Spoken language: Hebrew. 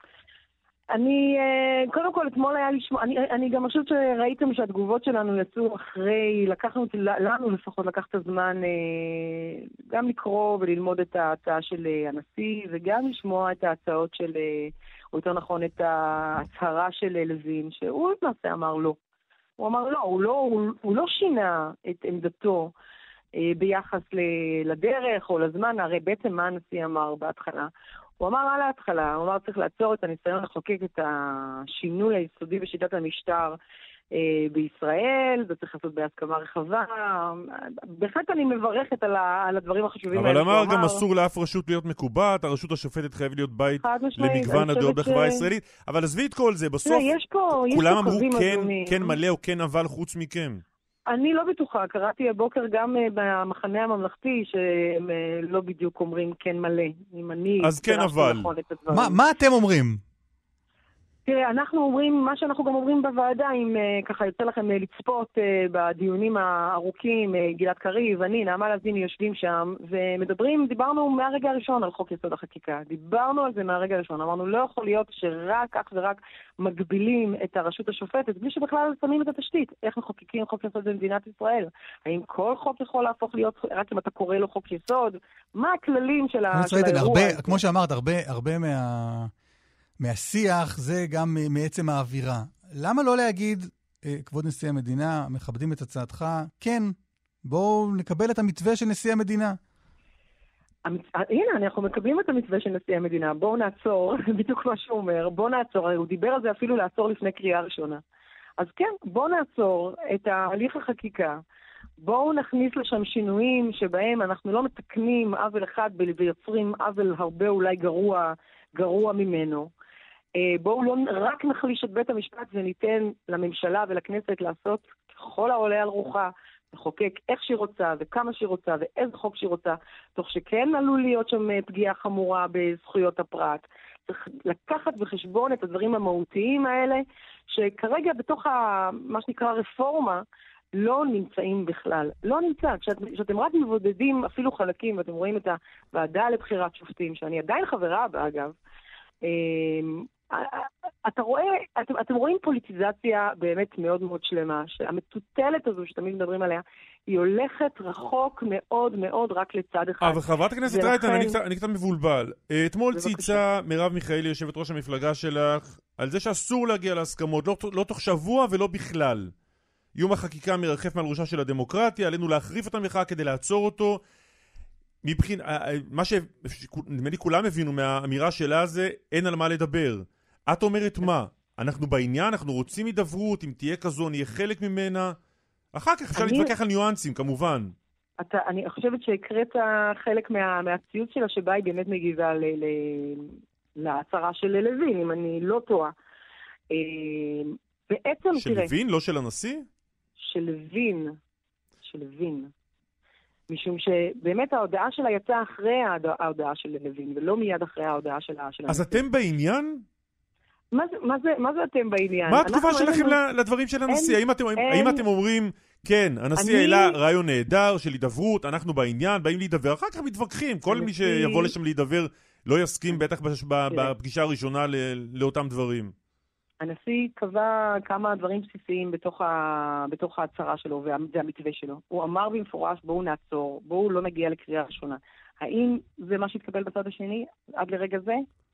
אני, אה, קודם כל, אתמול היה לשמוע, אני, אני גם חושבת שראיתם שהתגובות שלנו יצאו אחרי, לקחנו, לנו לפחות לקח את הזמן אה, גם לקרוא וללמוד את ההצעה של אה, הנשיא, וגם לשמוע את ההצעות של, או יותר נכון, את ההצהרה של לוין, שהוא למעשה אמר לא. הוא אמר לא, הוא לא, הוא, הוא לא שינה את עמדתו ביחס ל- לדרך או לזמן, הרי בעצם מה הנשיא אמר בהתחלה? הוא אמר על ההתחלה, הוא אמר צריך לעצור את הניסיון לחוקק את השינוי היסודי בשיטת המשטר אה, בישראל, זה צריך לעשות בהסכמה רחבה. בהחלט אני מברכת על, ה, על הדברים החשובים אבל האלה אמר שהוא גם אסור לאף רשות להיות מקובעת, הרשות השופטת חייבת להיות בית למגוון הדעות בחברה הישראלית. אבל עזבי את כל זה, בסוף כולם אמרו כן. כן מלא או כן אבל חוץ מכם. אני לא בטוחה, קראתי הבוקר גם אה, במחנה הממלכתי שהם אה, לא בדיוק אומרים כן מלא, אם אני... אז כן, אבל. נכון. מה, מה אתם אומרים? תראה, אנחנו אומרים, מה שאנחנו גם אומרים בוועדה, אם uh, ככה יוצא לכם uh, לצפות uh, בדיונים הארוכים, uh, גלעד קריב, אני, נעמה לזיני יושבים שם, ומדברים, דיברנו מהרגע הראשון על חוק יסוד החקיקה. דיברנו על זה מהרגע הראשון. אמרנו, לא יכול להיות שרק, אך ורק מגבילים את הרשות השופטת, בלי שבכלל שמים את התשתית. איך מחוקקים חוק יסוד במדינת ישראל? האם כל חוק יכול להפוך להיות, רק אם אתה קורא לו חוק יסוד? מה הכללים של, ה, של האירוע? הרבה? כמו שאמרת, הרבה, הרבה מה, מהשיח זה גם מעצם האווירה. למה לא להגיד, אה, כבוד נשיא המדינה, מכבדים את הצעתך, כן, בואו נקבל את המתווה של נשיא המדינה. המצ- הנה, אנחנו מקבלים את המתווה של נשיא המדינה, בואו נעצור, בדיוק מה שהוא אומר, בואו נעצור, הוא דיבר על זה אפילו לעצור לפני קריאה ראשונה. אז כן, בואו נעצור את הליך החקיקה, בואו נכניס לשם שינויים שבהם אנחנו לא מתקנים עוול אחד ויוצרים עוול הרבה אולי גרוע, גרוע ממנו. אה, בואו לא רק נחליש את בית המשפט וניתן לממשלה ולכנסת לעשות ככל העולה על רוחה, לחוקק איך שהיא רוצה וכמה שהיא רוצה ואיזה חוק שהיא רוצה, תוך שכן עלול להיות שם אה, פגיעה חמורה בזכויות הפרט. צריך לקחת בחשבון את הדברים המהותיים האלה, שכרגע בתוך ה, מה שנקרא רפורמה, לא נמצאים בכלל. לא נמצא. כשאת, כשאתם רק מבודדים אפילו חלקים, ואתם רואים את הוועדה לבחירת שופטים, שאני עדיין חברה בה אגב, אמ, אתה רואה, אתם, אתם רואים פוליטיזציה באמת מאוד מאוד שלמה, שהמטוטלת הזו שתמיד מדברים עליה, היא הולכת רחוק מאוד מאוד רק לצד אחד. אבל חברת הכנסת ולכן- רייטן, אני קצת- אני קצת מבולבל. אה, אתמול. צייצה מרב מיכאלי, יושבת ראש המפלגה שלך, על זה שאסור להגיע להסכמות, לא- לא תוך שבוע ולא בכלל. איום החקיקה מרחף מעל ראשה של הדמוקרטיה, עלינו להחריף את המחאה כדי לעצור אותו. מבחין... אה, אה, מה שנדמה לי כולם הבינו מהאמירה שלה זה, אין על מה לדבר. את אומרת מה? אנחנו בעניין, אנחנו רוצים הידברות, אם תהיה כזו, נהיה חלק ממנה. אחר כך אפשר אני- להתווכח על ניואנסים, כמובן. אתה, אני חושבת שהקראת חלק מה, מהציוץ שלה, שבה היא באמת מגיבה ל, ל, להצהרה של לוין, אם אני לא טועה. אה, בעצם, של תראה, לוין, לא של הנשיא? של לוין, של לוין. משום שבאמת ההודעה שלה יצאה אחרי ההודעה, של לוין, ולא מיד אחרי ההודעה של ה- של אז הנשיא. אתם בעניין? מה זה, מה זה, מה זה אתם בעניין? מה התגובה שלכם לנו- לדברים של הנשיא? אין- האם אתם- אין- האם אתם אומרים, כן, הנשיא אני- העלה רעיון נהדר של הידברות, אנחנו בעניין, באים להידבר, אחר כך מתווכחים. כל מי שיבוא לשם להידבר לא יסכים בטח בש- תראה. בפגישה הראשונה ל- לאותם דברים. הנשיא קבע כמה דברים בסיסיים בתוך, ה... בתוך ההצהרה שלו וזה המתווה שלו. הוא אמר במפורש, בואו נעצור, בואו לא נגיע לקריאה ראשונה. האם זה מה שהתקבל בצד השני עד לרגע זה?